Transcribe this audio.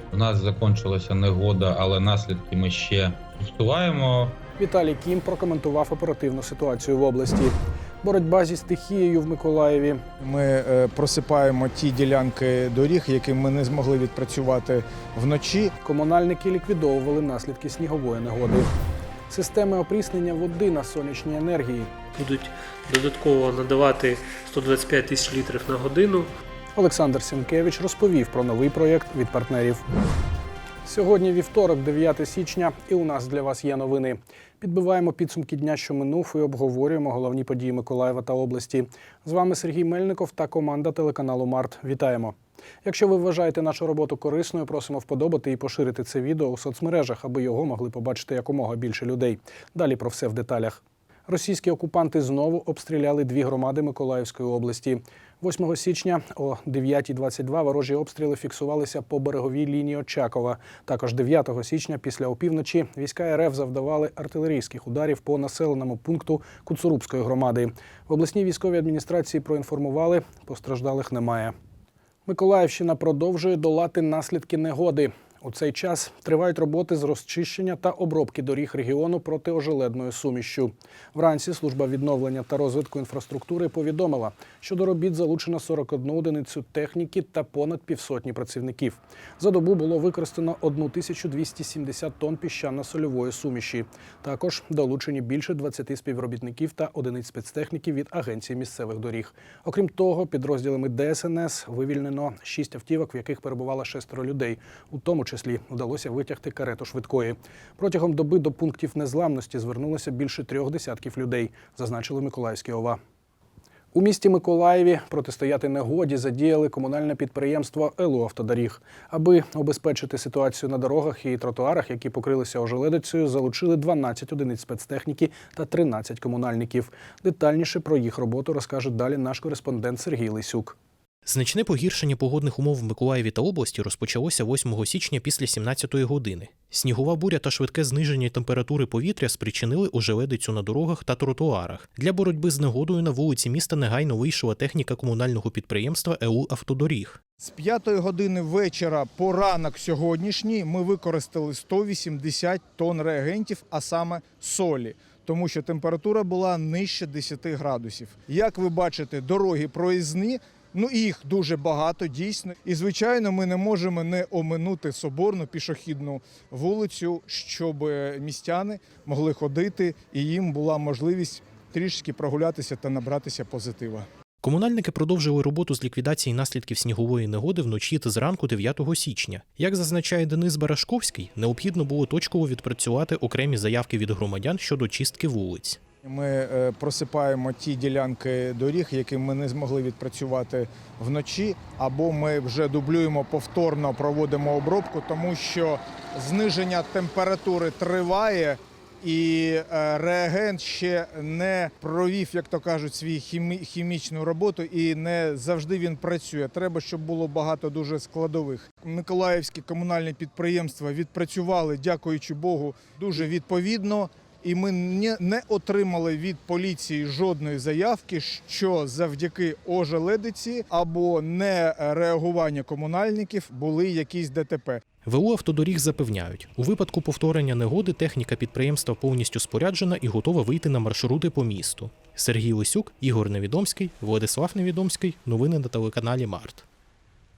У нас закінчилася негода, але наслідки ми ще відчуваємо. Віталій Кім прокоментував оперативну ситуацію в області. Боротьба зі стихією в Миколаєві. Ми е, просипаємо ті ділянки доріг, які ми не змогли відпрацювати вночі. Комунальники ліквідовували наслідки снігової негоди. Системи опріснення води на сонячній енергії. будуть додатково надавати 125 тисяч літрів на годину. Олександр Сінкевич розповів про новий проєкт від партнерів. Сьогодні вівторок, 9 січня, і у нас для вас є новини. Підбиваємо підсумки дня, що минув, і обговорюємо головні події Миколаєва та області. З вами Сергій Мельников та команда телеканалу Март. Вітаємо! Якщо ви вважаєте нашу роботу корисною, просимо вподобати і поширити це відео у соцмережах, аби його могли побачити якомога більше людей. Далі про все в деталях. Російські окупанти знову обстріляли дві громади Миколаївської області. 8 січня о 9.22 ворожі обстріли фіксувалися по береговій лінії Очакова. Також 9 січня після опівночі війська РФ завдавали артилерійських ударів по населеному пункту Куцурубської громади. В обласній військовій адміністрації проінформували, постраждалих немає. Миколаївщина продовжує долати наслідки негоди. У цей час тривають роботи з розчищення та обробки доріг регіону протиожеледною сумішшю. Вранці служба відновлення та розвитку інфраструктури повідомила, що до робіт залучено 41 одиницю техніки та понад півсотні працівників. За добу було використано 1270 тонн піщано-сольової суміші. Також долучені більше 20 співробітників та одиниць спецтехніки від агенції місцевих доріг. Окрім того, підрозділами ДСНС вивільнено 6 автівок, в яких перебувало шестеро людей. У тому числі вдалося витягти карету швидкої. Протягом доби до пунктів незламності звернулося більше трьох десятків людей, зазначили Миколаївські ОВА. У місті Миколаєві протистояти негоді задіяли комунальне підприємство «Елу Автодоріг». Аби обезпечити ситуацію на дорогах і тротуарах, які покрилися ожеледицею, залучили 12 одиниць спецтехніки та 13 комунальників. Детальніше про їх роботу розкаже далі наш кореспондент Сергій Лисюк. Значне погіршення погодних умов в Миколаєві та області розпочалося 8 січня після 17-ї години. Снігова буря та швидке зниження температури повітря спричинили ожеледицю на дорогах та тротуарах. Для боротьби з негодою на вулиці міста негайно вийшла техніка комунального підприємства ЕУ Автодоріг. З 5 години вечора по ранок сьогоднішній ми використали 180 тонн реагентів, а саме солі. Тому що температура була нижче 10 градусів. Як ви бачите, дороги проїзні, ну їх дуже багато, дійсно. І звичайно, ми не можемо не оминути соборну пішохідну вулицю, щоб містяни могли ходити і їм була можливість трішки прогулятися та набратися позитива. Комунальники продовжили роботу з ліквідації наслідків снігової негоди вночі та зранку 9 січня. Як зазначає Денис Барашковський, необхідно було точково відпрацювати окремі заявки від громадян щодо чистки вулиць. Ми е, просипаємо ті ділянки доріг, які ми не змогли відпрацювати вночі, або ми вже дублюємо повторно, проводимо обробку, тому що зниження температури триває. І е, реагент ще не провів, як то кажуть, свій хімі, хімічну роботу, і не завжди він працює. Треба, щоб було багато дуже складових. Миколаївські комунальні підприємства відпрацювали, дякуючи Богу, дуже відповідно. І ми не, отримали від поліції жодної заявки, що завдяки ожеледиці або не реагування комунальників були якісь ДТП. ВУ автодоріг запевняють, у випадку повторення негоди техніка підприємства повністю споряджена і готова вийти на маршрути по місту. Сергій Лисюк, Ігор Невідомський, Владислав Невідомський. Новини на телеканалі Март.